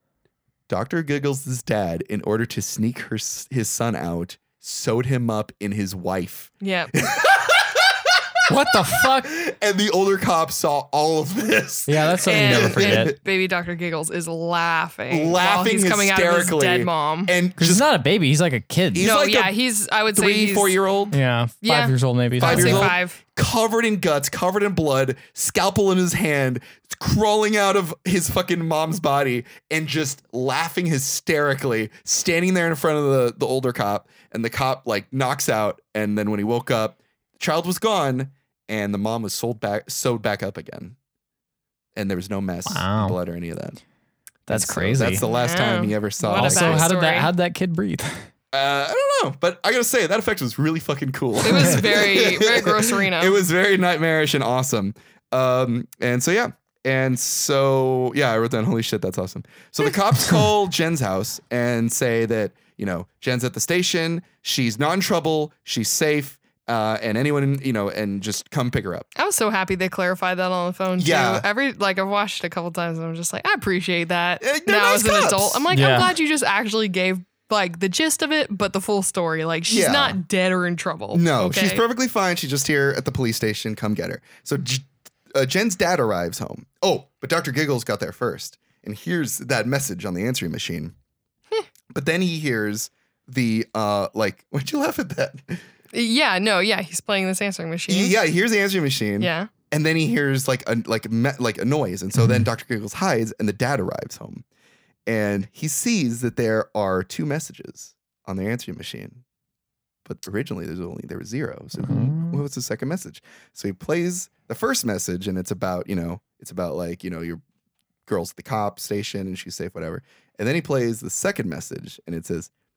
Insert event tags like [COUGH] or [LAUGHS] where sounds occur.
Dr. Giggles' dad, in order to sneak her, his son out, sewed him up in his wife. [LAUGHS] Yep. What the fuck? And the older cop saw all of this. Yeah, that's something and, you never forget. and baby Dr. Giggles is laughing. while Laughing he's coming out of his hysterically. dead mom. [LAUGHS] And Because he's not a baby. He's like a kid. He's no, like yeah, a he's I would say three, he's, four year old, yeah, five Yeah. years old maybe. Five I'd something. say years old. five. covered in guts, covered in blood, scalpel in his hand, crawling out of his fucking mom's body, and just laughing hysterically, standing there in front of the, the older cop. And the cop like knocks out. And then when he woke up, the child was gone, and the mom was sold back, sewed back up again. And there was no mess, Wow. blood, or any of that. That's So crazy. That's the last time Yeah. he ever saw. What it. a also, how did backstory. that? How did that kid breathe? Uh, I don't know, but I gotta say that effect was really fucking cool. [LAUGHS] It was very- very gross arena. It was very nightmarish and awesome. Um, and so yeah, and so yeah, I wrote down. Holy shit, that's awesome. So the [LAUGHS] cops call Jen's house and say that you know Jen's at the station. She's not in trouble. She's safe. uh, and anyone you know, and just come pick her up. I was so happy they clarified that on the phone too. Yeah. Every like I've watched it a couple times and I'm just like, I appreciate that. Eh, they're now nice as an cops. adult, I'm like, Yeah. I'm glad you just actually gave like the gist of it, but the full story. Like she's Yeah. not dead or in trouble. No, okay? she's perfectly fine. She's just here at the police station. Come get her. So J- uh, Jen's dad arrives home. Oh, but Dr. Giggles got there first and hears that message on the answering machine. but then he hears the, uh, like, [LAUGHS] why'd you laugh at that? Yeah, no, yeah, he's playing this answering machine. Yeah, he hears the answering machine. Yeah. And then he hears like a like me, like a noise, and so then Doctor Giggles hides, and the dad arrives home, and he sees that there are two messages on the answering machine, but originally there's only there was zero. So what was the second message? So he plays the first message, and it's about you know it's about like you know your girl's at the cop station and she's safe, whatever. And then he plays the second message, and it says,